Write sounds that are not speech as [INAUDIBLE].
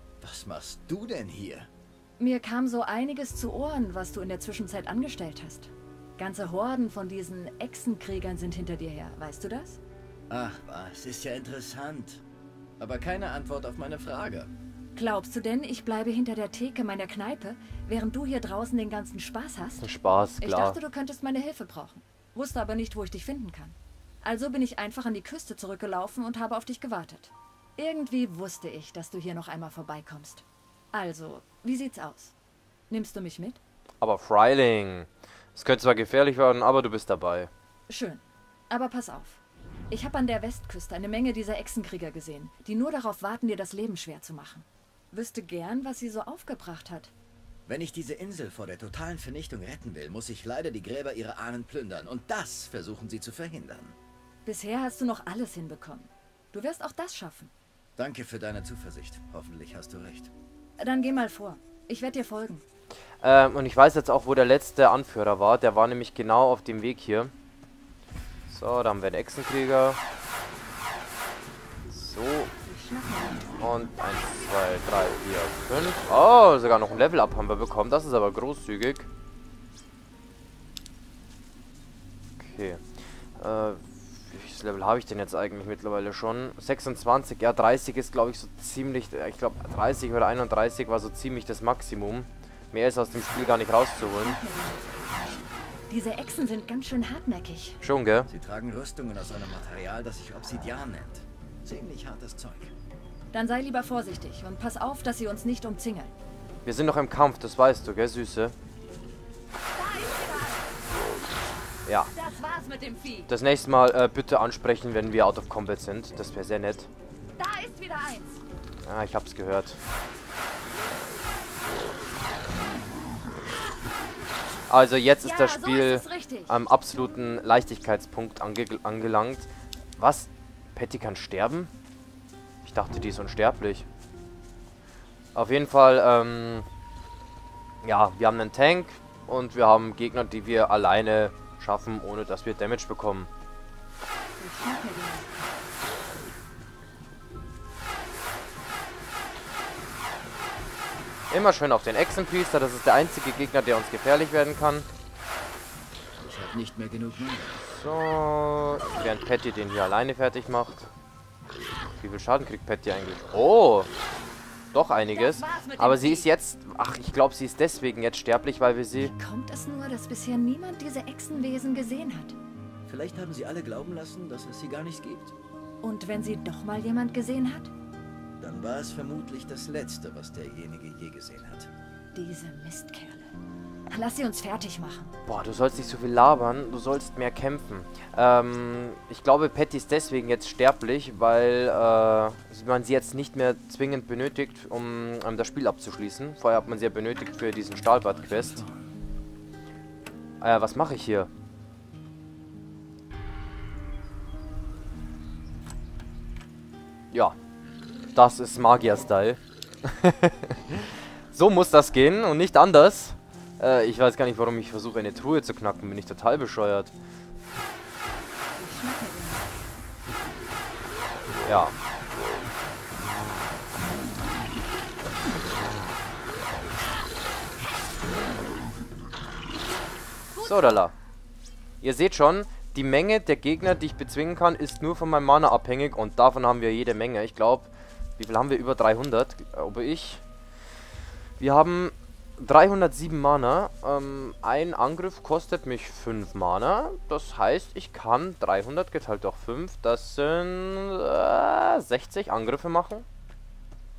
Was machst du denn hier? Mir kam so einiges zu Ohren, was du in der Zwischenzeit angestellt hast. Ganze Horden von diesen Echsenkriegern sind hinter dir her, weißt du das? Ach was, ist ja interessant. Aber keine Antwort auf meine Frage. Glaubst du denn, ich bleibe hinter der Theke meiner Kneipe, während du hier draußen den ganzen Spaß hast? Spaß, Ich klar. dachte, du könntest meine Hilfe brauchen. Wusste aber nicht, wo ich dich finden kann. Also bin ich einfach an die Küste zurückgelaufen und habe auf dich gewartet. Irgendwie wusste ich, dass du hier noch einmal vorbeikommst. Also, wie sieht's aus? Nimmst du mich mit? Aber Freiling. Es könnte zwar gefährlich werden, aber du bist dabei. Schön. Aber pass auf. Ich habe an der Westküste eine Menge dieser Echsenkrieger gesehen, die nur darauf warten, dir das Leben schwer zu machen. Wüsste gern, was sie so aufgebracht hat. Wenn ich diese Insel vor der totalen Vernichtung retten will, muss ich leider die Gräber ihrer Ahnen plündern. Und das versuchen sie zu verhindern. Bisher hast du noch alles hinbekommen. Du wirst auch das schaffen. Danke für deine Zuversicht. Hoffentlich hast du recht. Dann geh mal vor. Ich werde dir folgen. Ähm, und ich weiß jetzt auch, wo der letzte Anführer war. Der war nämlich genau auf dem Weg hier. So, da haben wir den Echsenkrieger. So. Und 1, 2, 3, 4, 5. Oh, sogar noch ein Level-Up haben wir bekommen. Das ist aber großzügig. Okay. Äh, welches Level habe ich denn jetzt eigentlich mittlerweile schon? 26, ja 30 ist glaube ich so ziemlich, ich glaube 30 oder 31 war so ziemlich das Maximum. Mehr ist aus dem Spiel gar nicht rauszuholen. Diese Echsen sind ganz schön hartnäckig. Schon, gell? Sie tragen Rüstungen aus einem Material, das sich Obsidian nennt. Ziemlich hartes Zeug. Dann sei lieber vorsichtig und pass auf, dass sie uns nicht umzingeln. Wir sind noch im Kampf, das weißt du, gell, Süße? Ja. Mit dem Vieh. Das nächste Mal äh, bitte ansprechen, wenn wir out of combat sind. Das wäre sehr nett. Da ist wieder eins. Ah, ich hab's gehört. Also jetzt ist Ja, das so Spiel ist es richtig. am absoluten Leichtigkeitspunkt ange angelangt. Was? Patty kann sterben? Ich dachte, die ist unsterblich. Auf jeden Fall, ähm... Ja, wir haben einen Tank und wir haben Gegner, die wir alleine schaffen, ohne dass wir Damage bekommen. Immer schön auf den Echsenpriester, das ist der einzige Gegner, der uns gefährlich werden kann. Ich habe nicht mehr genug. So, während Patty den hier alleine fertig macht. Wie viel Schaden kriegt Patty eigentlich? Oh, doch einiges. Aber sie ist jetzt, ach, ich glaube, sie ist deswegen jetzt sterblich, weil wir sie... Wie kommt es nur, dass bisher niemand diese Echsenwesen gesehen hat? Vielleicht haben sie alle glauben lassen, dass es sie gar nicht gibt. Und wenn sie doch mal jemand gesehen hat? Dann war es vermutlich das Letzte, was derjenige je gesehen hat. Diese Mistkerle. Lass sie uns fertig machen. Boah, du sollst nicht so viel labern, du sollst mehr kämpfen. Ähm, ich glaube, Patty ist deswegen jetzt sterblich, weil äh, man sie jetzt nicht mehr zwingend benötigt, um ähm, das Spiel abzuschließen. Vorher hat man sie ja benötigt für diesen Stahlbad-Quest. Äh, was mache ich hier? Ja, das ist Magier-Style. [LAUGHS] so muss das gehen und nicht anders. Äh, ich weiß gar nicht, warum ich versuche, eine Truhe zu knacken. Bin ich total bescheuert. Ja. So, Dalla. Ihr seht schon, die Menge der Gegner, die ich bezwingen kann, ist nur von meinem Mana abhängig und davon haben wir jede Menge. Ich glaube, wie viel haben wir? Über 300, glaube ich. Wir haben 307 Mana. Ähm, ein Angriff kostet mich 5 Mana. Das heißt, ich kann 300 geteilt durch 5. Das sind äh, 60 Angriffe machen.